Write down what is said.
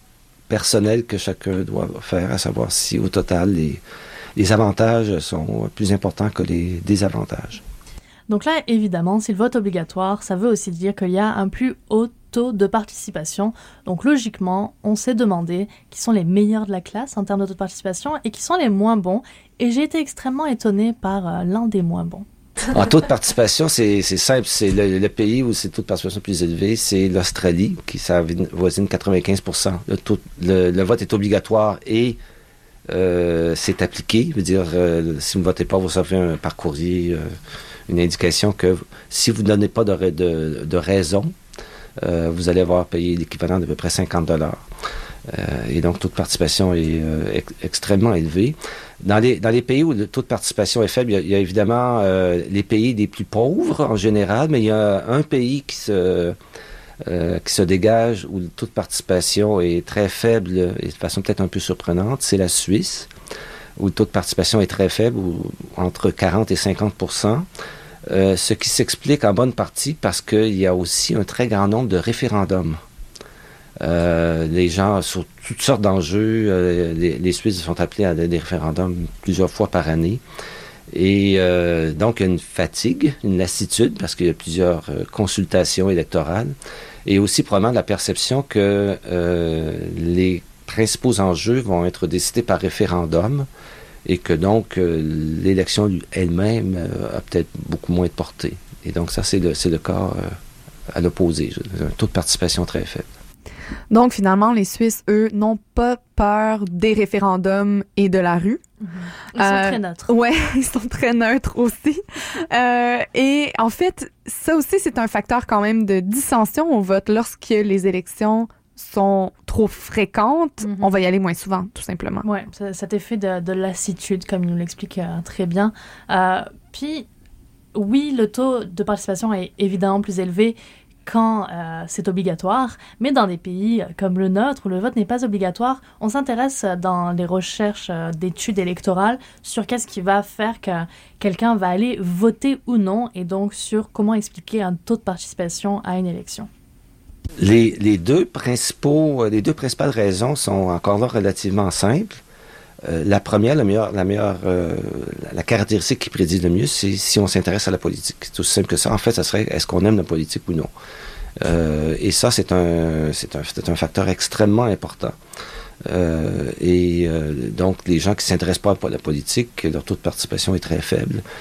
personnel que chacun doit faire, à savoir si au total les, avantages sont plus importants que les désavantages. Donc là, évidemment, si le vote obligatoire, ça veut aussi dire qu'il y a un plus haut taux de participation. Donc logiquement, on s'est demandé qui sont les meilleurs de la classe en termes de taux de participation et qui sont les moins bons. Et j'ai été extrêmement étonnée par euh, l'un des moins bons. En taux de participation, c'est simple. C'est le, pays où c'est le taux de participation plus élevé, c'est l'Australie, qui voisine 95 le, le, vote est obligatoire et euh, c'est appliqué. Je veux dire, euh, si vous ne votez pas, vous recevez un parcourrier, une indication que si vous ne donnez pas de, raison, euh, vous allez avoir payé l'équivalent d'à peu près 50 dollars. Euh, et donc, taux de participation est euh, extrêmement élevé. Dans les, pays où le taux de participation est faible, il y a, évidemment les pays les plus pauvres en général, mais il y a un pays qui se, qui se dégage où le taux de participation est très faible et de façon peut-être un peu surprenante, c'est la Suisse, où le taux de participation est très faible, entre 40 et 50% euh, ce qui s'explique en bonne partie parce qu'il y a aussi un très grand nombre de référendums. Euh, les gens, sur toutes sortes d'enjeux, euh, les, Suisses sont appelés à des référendums plusieurs fois par année. Et donc, y a une fatigue, une lassitude, parce qu'il y a plusieurs consultations électorales, et aussi probablement la perception que les principaux enjeux vont être décidés par référendum, et que donc euh, l'élection elle-même euh, a peut-être beaucoup moins de portée. Et donc ça, c'est le, le cas euh, à l'opposé, un taux de participation très faible. Donc finalement, les Suisses, eux, n'ont pas peur des référendums et de la rue. Ils sont très neutres. Ouais, ils sont très neutres aussi. et en fait, ça aussi, c'est un facteur quand même de dissension au vote lorsque les élections sont trop fréquentes, mhm. on va y aller moins souvent, tout simplement. Oui, cet effet de, lassitude, comme il nous l'explique euh, très bien. Euh, puis, oui, le taux de participation est évidemment plus élevé quand euh, c'est obligatoire, mais dans des pays comme le nôtre où le vote n'est pas obligatoire, on s'intéresse dans les recherches d'études électorales sur qu'est-ce qui va faire que quelqu'un va aller voter ou non, et donc sur comment expliquer un taux de participation à une élection. Les, deux principaux, euh, les deux principales raisons sont encore là relativement simples. Euh, la première, la meilleure, la meilleure, euh, la caractéristique qui prédit le mieux, c'est si on s'intéresse à la politique. C'est aussi simple que ça. En fait, ça serait est-ce qu'on aime la politique ou non? et ça, c'est un, c'est un, un, facteur extrêmement important. et donc, les gens qui s'intéressent pas à la politique, leur taux de participation est très faible.